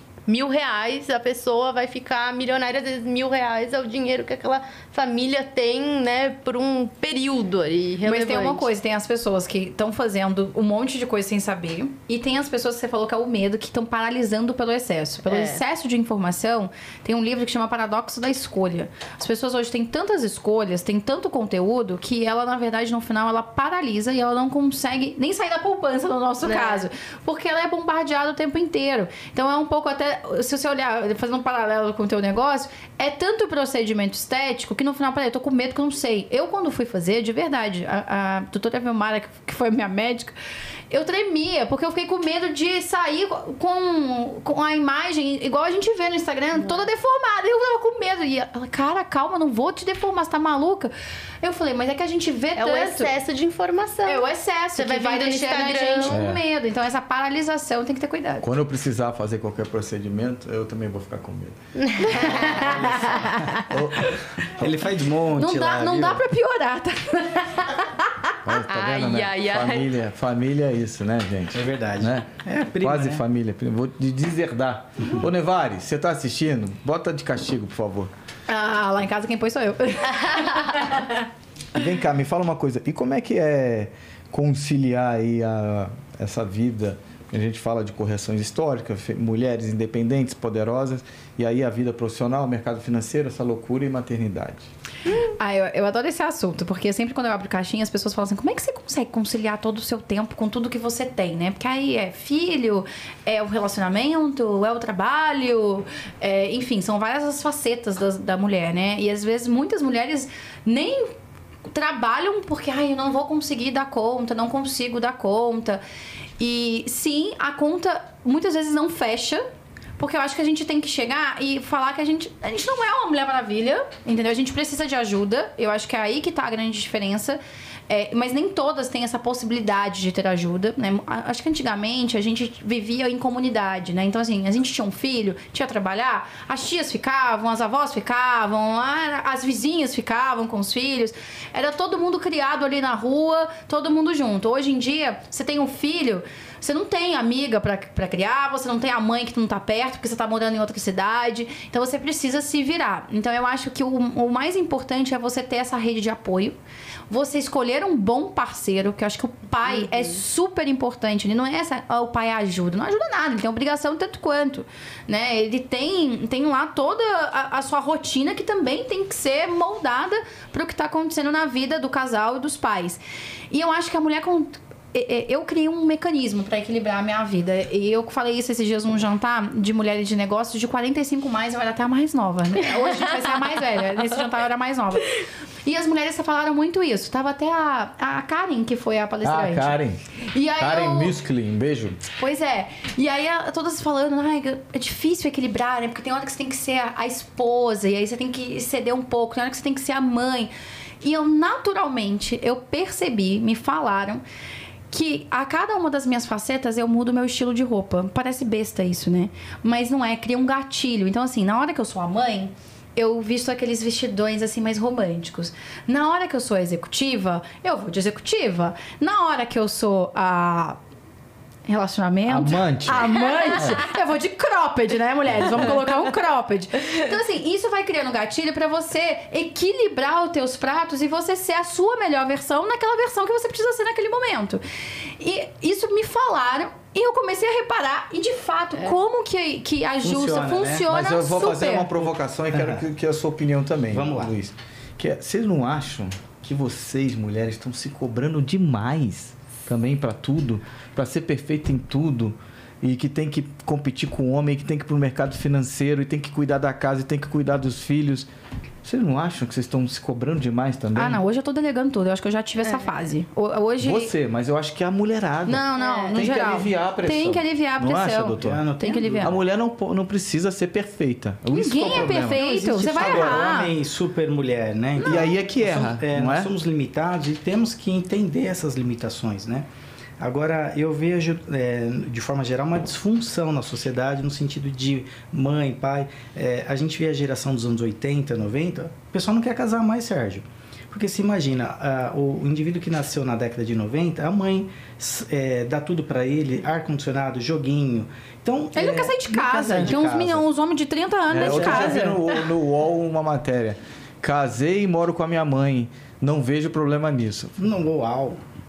mil reais, a pessoa vai ficar milionária, às vezes mil reais é o dinheiro que aquela família tem, né, por um período aí relevante. Mas tem uma coisa, tem as pessoas que estão fazendo um monte de coisa sem saber, e tem as pessoas que você falou que é o medo, que estão paralisando pelo excesso. Pelo é. excesso de informação, tem um livro que chama Paradoxo da Escolha. As pessoas hoje têm tantas escolhas, têm tanto conteúdo, que ela, na verdade, no final, ela paralisa e ela não consegue nem sair da poupança, no nosso é. caso, porque ela é bombardeada o tempo inteiro. Então é um pouco até se você olhar, fazendo um paralelo com o teu negócio, é tanto procedimento estético que no final, peraí, eu tô com medo que eu não sei. Eu, quando fui fazer, de verdade, a, a doutora Vilmara, que foi minha médica, eu tremia, porque eu fiquei com medo de sair com, com a imagem, igual a gente vê no Instagram, não. toda deformada. Eu tava com medo. E ela, cara, calma, não vou te deformar, você tá maluca? Eu falei, mas é que a gente vê é tanto. É o excesso de informação. É o excesso, você vai, vai deixando a gente com é. medo. Então, essa paralisação tem que ter cuidado. Quando eu precisar fazer qualquer procedimento, eu também vou ficar com medo. Ele faz monte Não dá, lá, não viu? dá pra piorar, tá? Mas, tá vendo, ai, né? ai, família, ai. família é isso, né, gente? É verdade. Né? É, prima, Quase né? família. Vou te deserdar. Ô, Nevari, você tá assistindo? Bota de castigo, por favor. Ah, lá em casa quem pôs sou eu. Vem cá, me fala uma coisa. E como é que é conciliar aí a, essa vida a gente fala de correções históricas, mulheres independentes, poderosas, e aí a vida profissional, mercado financeiro, essa loucura e maternidade. Ah, eu, eu adoro esse assunto, porque sempre quando eu abro caixinha, as pessoas falam assim: como é que você consegue conciliar todo o seu tempo com tudo que você tem, né? Porque aí é filho, é o relacionamento, é o trabalho, é, enfim, são várias as facetas da, da mulher, né? E às vezes muitas mulheres nem trabalham porque, ai, eu não vou conseguir dar conta, não consigo dar conta. E sim, a conta muitas vezes não fecha. Porque eu acho que a gente tem que chegar e falar que a gente, a gente não é uma Mulher Maravilha, entendeu? A gente precisa de ajuda. Eu acho que é aí que tá a grande diferença. É, mas nem todas têm essa possibilidade de ter ajuda, né? Acho que antigamente a gente vivia em comunidade, né? Então, assim, a gente tinha um filho, tinha que trabalhar, as tias ficavam, as avós ficavam, as vizinhas ficavam com os filhos. Era todo mundo criado ali na rua, todo mundo junto. Hoje em dia, você tem um filho, você não tem amiga pra, pra criar, você não tem a mãe que não tá perto, porque você tá morando em outra cidade. Então você precisa se virar. Então eu acho que o, o mais importante é você ter essa rede de apoio. Você escolher um bom parceiro, que eu acho que o pai é super importante. Ele não é essa, "Ah, o pai ajuda. Não ajuda nada, ele tem obrigação tanto quanto. Né? Ele tem, tem lá toda a, a sua rotina que também tem que ser moldada pro que tá acontecendo na vida do casal e dos pais. E eu acho que a mulher eu criei um mecanismo para equilibrar a minha vida. E eu falei isso esses dias num jantar de mulheres de negócios de 45 mais, eu era até a mais nova. né? Hoje a gente vai ser a mais velha. Nesse jantar eu era a mais nova. E as mulheres falaram muito isso. Tava até a, a Karen, que foi a Ah, palestrante. Karen. E aí Karen eu... Musklin, um beijo. Pois é. E aí todas falando, ai, é difícil equilibrar, né? Porque tem hora que você tem que ser a, a esposa, e aí você tem que ceder um pouco, tem hora que você tem que ser a mãe. E eu, naturalmente, eu percebi, me falaram, que a cada uma das minhas facetas eu mudo meu estilo de roupa. Parece besta isso, né? Mas não é, cria um gatilho. Então, assim, na hora que eu sou a mãe, eu visto aqueles vestidões assim mais românticos. Na hora que eu sou executiva, eu vou de executiva. Na hora que eu sou a relacionamento. Amante. Amante. Eu vou de cropped, né, mulheres? Vamos colocar um cropped. Então, assim, isso vai criando gatilho pra você equilibrar os teus pratos e você ser a sua melhor versão naquela versão que você precisa ser naquele momento. E isso me falaram e eu comecei a reparar e, de fato, como que, que ajusta, Funciona, funciona, né? Mas eu vou super. fazer uma provocação e quero que, que a sua opinião também. Vamos lá. Luiz. Que é, vocês não acham que vocês, mulheres, estão se cobrando demais também pra tudo, Pra ser perfeita em tudo? E que tem que competir com o homem, que tem que ir pro mercado financeiro, e tem que cuidar da casa, e tem que cuidar dos filhos. Vocês não acham que vocês estão se cobrando demais também? Ah, não, hoje eu tô delegando tudo. Eu acho que eu já tive essa fase. O- Hoje. Você, mas eu acho que é a mulherada. Não, não, no tem geral. que aliviar a pressão. Tem que aliviar a Não pressão. acha, doutor? Não Tem que aliviar. A mulher não, não precisa ser perfeita. Que Ninguém o é problema. perfeito. Não Você vai agora errar. homem super mulher, né? E aí é que nós erra, somos, é, não nós é? somos limitados e temos que entender essas limitações, né? Agora, eu vejo, é, de forma geral, uma disfunção na sociedade no sentido de mãe, pai. É, a gente vê a geração dos anos 80, 90, o pessoal não quer casar mais, Sérgio. Porque se imagina, ah, o indivíduo que nasceu na década de 90, a mãe é, dá tudo pra ele, ar-condicionado, joguinho. Então, Ele não é, quer sair de não casa. sair de Tem uns, casa. meninos, uns homens de 30 anos É, dentro de casa. vi no, no UOL uma matéria. Casei e moro com a minha mãe. Não vejo problema nisso. Não, uau.